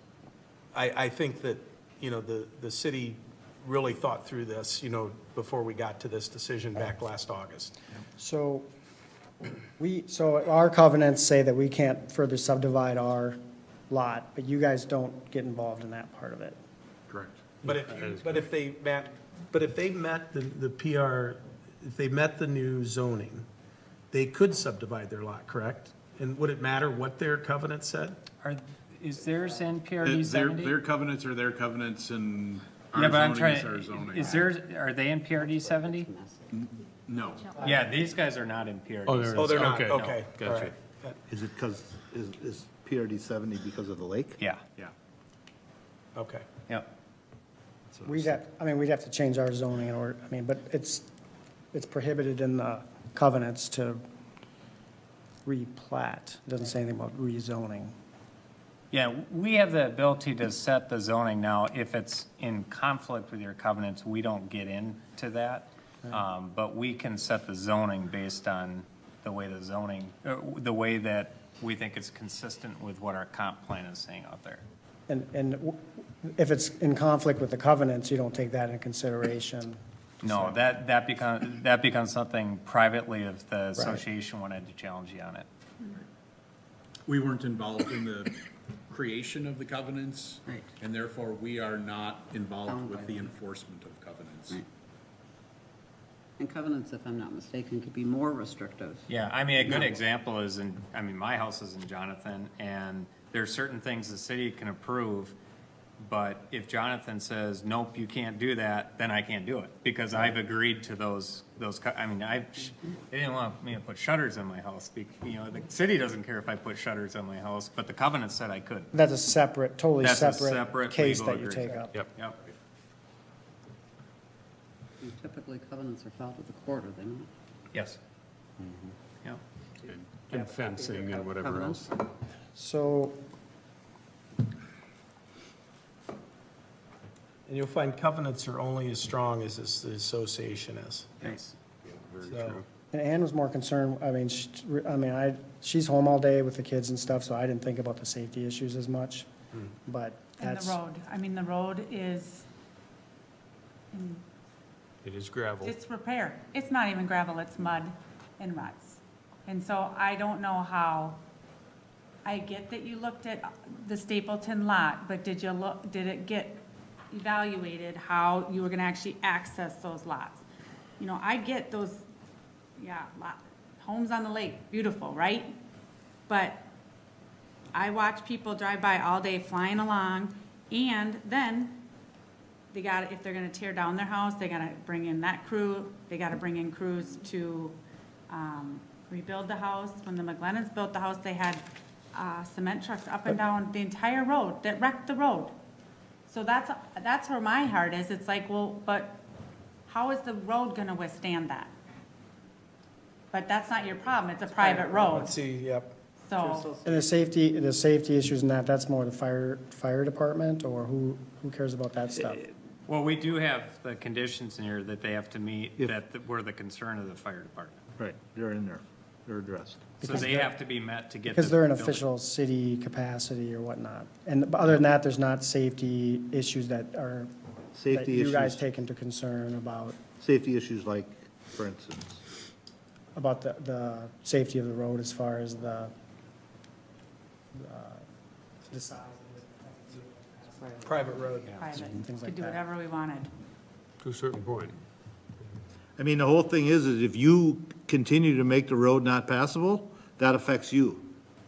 I, I think that, you know, the, the city really thought through this, you know, before we got to this decision back last August. So we, so our covenants say that we can't further subdivide our lot, but you guys don't get involved in that part of it. Correct. But if, you- but if they met, but if they met the, the PR, if they met the new zoning, they could subdivide their lot, correct? And would it matter what their covenant said? Are, is theirs in PRD Their, seventy? their covenants are their covenants and Yeah, our but I'm zoning is trying, our zoning. is theirs, are they in PRD seventy? No, Yeah, these guys are not in PRD. Oh, they're- 70. Oh, they're not, Okay. okay. all Gotcha. right. Is it because, is, is PRD seventy because of the lake? Yeah, yeah. Okay. yep. We'd have, I mean, we'd have to change our zoning in order, I mean, but it's, it's prohibited in the covenants to replat. It Doesn't say anything about rezoning. Yeah, we have the ability to set the zoning now. If it's in conflict with your covenants, we don't get into that. Um, But we can set the zoning based on the way the zoning, uh, the way that we think it's consistent with what our comp plan is saying out there. And, and w- if it's in conflict with the covenants, you don't take that into consideration. No, that, that becomes, that becomes something privately if the association wanted to challenge you on it. We weren't involved in the creation of the covenants. And therefore, we are not involved with the enforcement of covenants. Right. And covenants, if I'm not mistaken, could be more restrictive. Yeah, I mean, a good example is in, I mean, my house is in Jonathan, and there are certain things the city can approve, but if Jonathan says, nope, you can't do that, then I can't do it, because I've agreed to those, those, co- I mean, I, they didn't want me to put shutters on my house, be- you know, the city doesn't care if I put shutters on my house, but the covenant said I could. That's a separate, totally That's a separate separate case legal that you agreement. take up. Yep. Yep, And Typically, covenants are filed with the court, are they not? yes. Mm-hmm. Yep. And fencing and whatever else. Covenants? So And you'll find covenants are only as strong as this- the association is. Yes. So, And Ann was more concerned, I mean, she, I mean, I, she's home all day with the kids and stuff, so I didn't think about the safety issues as much. Hmm. But And the that's, road, I mean, the road is in It is gravel. disrepair. It's not even gravel, it's mud and ruts. And so I don't know how, I get that you looked at the Stapleton lot, but did you look, did it get evaluated how you were gonna actually access those lots? You know, I get those, yeah, lot, homes on the lake, beautiful, right? But I watch people drive by all day flying along, and then they got, if they're gonna tear down their house, they gotta bring in that crew, they gotta bring in crews to, um, rebuild the house. When the McLennans built the house, they had, uh, cement trucks up and down the entire road that wrecked the road. So that's, that's where my heart is, it's like, well, but how is the road gonna withstand that? But that's not your problem, it's a private road, Let's see, yep. so, and the safety, the safety issues and that, that's more the fire, fire department, or who, who cares about that stuff? Well, we do have the conditions in here that they have to meet, that th- were the concern of the fire department. Right, they're in there, they're addressed. So they have to be met to get. Because the they're in building. official city capacity or whatnot. And but other than that, there's not safety issues that are, that Safety you guys issues, take into concern about, safety issues like, for instance, about the, the safety of the road as far as the, uh, the size of it. Private road. private, Things like could do that. whatever we wanted. To a certain point. I mean, the whole thing is, is if you continue to make the road not passable, that affects you.